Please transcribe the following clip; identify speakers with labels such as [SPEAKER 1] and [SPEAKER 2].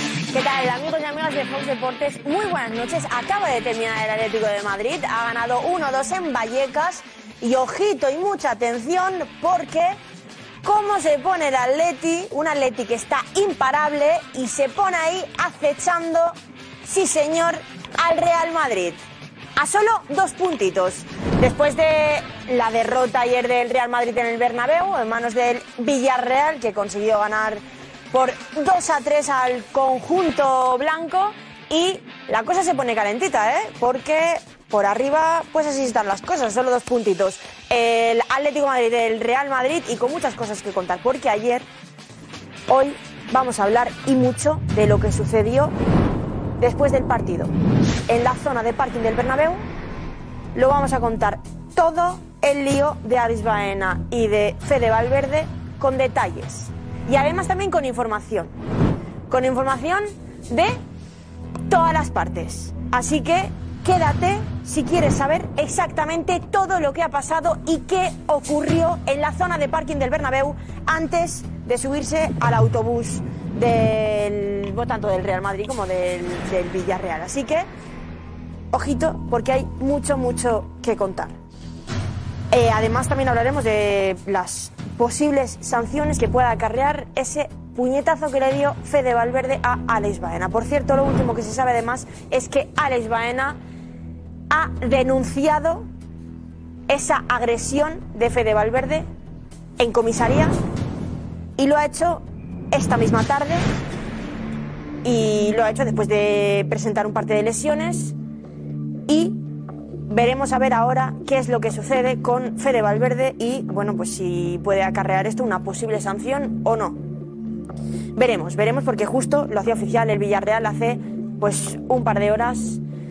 [SPEAKER 1] ¿Qué tal amigos y amigas de Fox Deportes? Muy buenas noches. Acaba de terminar el Atlético de Madrid, ha ganado 1-2 en Vallecas y ojito y mucha atención porque cómo se pone el Atleti, un Atleti que está imparable y se pone ahí acechando, sí señor, al Real Madrid. A solo dos puntitos. Después de la derrota ayer del Real Madrid en el Bernabéu, en manos del Villarreal, que consiguió ganar por 2 a 3 al conjunto blanco y la cosa se pone calentita, ¿eh? Porque por arriba, pues así están las cosas, solo dos puntitos. El Atlético de Madrid, el Real Madrid y con muchas cosas que contar, porque ayer, hoy vamos a hablar y mucho de lo que sucedió después del partido. En la zona de parking del Bernabéu lo vamos a contar todo el lío de Aris Baena y de Fede Valverde con detalles. Y además también con información. Con información de todas las partes. Así que quédate si quieres saber exactamente todo lo que ha pasado y qué ocurrió en la zona de parking del Bernabéu antes de subirse al autobús del bueno, tanto del Real Madrid como del, del Villarreal. Así que ojito porque hay mucho mucho que contar. Eh, además, también hablaremos de las posibles sanciones que pueda acarrear ese puñetazo que le dio Fede Valverde a Alex Baena. Por cierto, lo último que se sabe además es que Alex Baena ha denunciado esa agresión de Fede Valverde en comisaría y lo ha hecho esta misma tarde y lo ha hecho después de presentar un parte de lesiones y veremos a ver ahora qué es lo que sucede con Fede Valverde y, bueno, pues si puede acarrear esto una posible sanción o no. Veremos, veremos porque justo lo hacía oficial el Villarreal hace pues un par de horas